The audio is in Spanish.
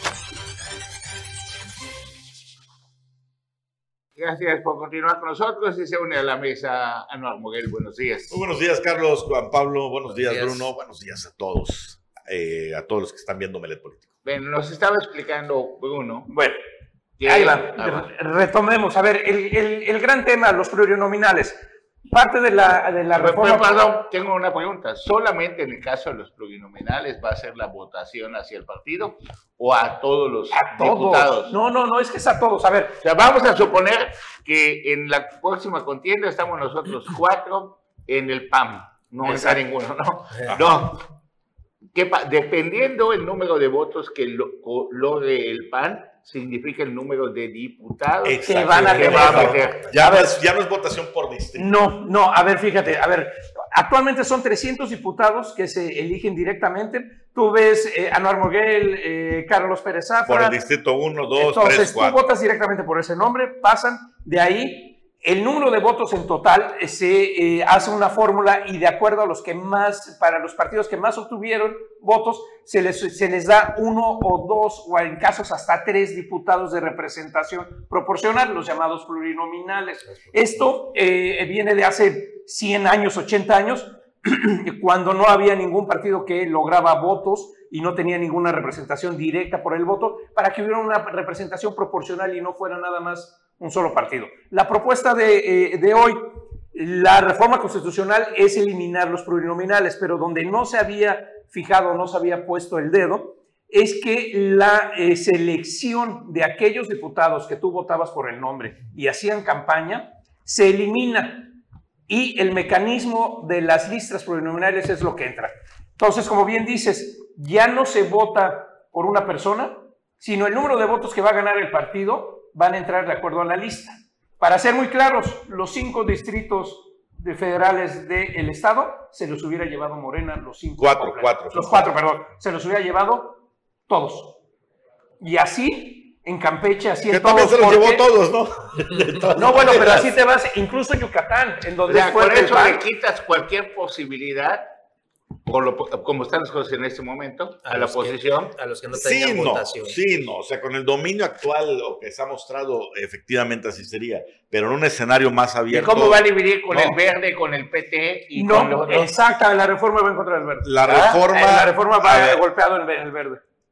Gracias por continuar con nosotros y se une a la mesa Anuar Moguel. Buenos días. Muy buenos días, Carlos, Juan Pablo. Buenos, días, Bruno. Buenos días a todos, eh, a todos los que están viendo Melet Político. Bueno, nos estaba explicando Bruno. Bueno, ahí va. Retomemos. A ver, el, el, el gran tema, los plurinominales. Parte de la, de la reforma. Perdón, tengo una pregunta. ¿Solamente en el caso de los plurinominales va a ser la votación hacia el partido o a todos los diputados? No, no, no, es que es a todos. A ver. O sea, vamos a suponer que en la próxima contienda estamos nosotros cuatro en el PAM. No está ninguno, ¿no? No. dependiendo el número de votos que logre el PAN, significa el número de diputados que van a tener. Ya, no es, ya no es votación por distrito. No, no, a ver, fíjate, a ver, actualmente son 300 diputados que se eligen directamente. Tú ves eh, Anuar Moguel, eh, Carlos Pérez Zafra. Por el distrito 1, 2, Entonces, 3, 4. tú votas directamente por ese nombre, pasan de ahí el número de votos en total eh, se eh, hace una fórmula y de acuerdo a los que más, para los partidos que más obtuvieron votos, se les, se les da uno o dos o en casos hasta tres diputados de representación proporcional, los llamados plurinominales. Esto eh, viene de hace 100 años, 80 años, cuando no había ningún partido que lograba votos y no tenía ninguna representación directa por el voto, para que hubiera una representación proporcional y no fuera nada más un solo partido. La propuesta de, eh, hoy, la reforma constitucional es eliminar los plurinominales, pero donde no se había fijado, no se había puesto el dedo, es que la eh, selección de aquellos diputados que tú votabas por el nombre y hacían campaña, se elimina y el mecanismo de las listas plurinominales es lo que entra. Entonces, como bien dices, ya no se vota por una persona, sino el número de votos que va a ganar el partido van a entrar de acuerdo a la lista. Para ser muy claros, los cinco distritos de federales del Estado, se los hubiera llevado Morena los cinco. Cuatro, cuatro. Los cuatro, perdón. Se los hubiera llevado todos. Y así, en Campeche, así en todos. Que se los llevó todos, ¿no? no, bueno, pero así te vas, incluso Yucatán, en donde... O por eso le quitas cualquier posibilidad como están las cosas en este momento, a, la oposición. a los que no tenían sí, votación. No, sí, no. O sea, con el dominio actual, lo que se ha mostrado, efectivamente así sería. Pero en un escenario más abierto. ¿Y cómo va a dividir con el verde, con el PT y no, con los Exacta, la reforma va en contra del verde. La reforma. la reforma va golpeado en el verde.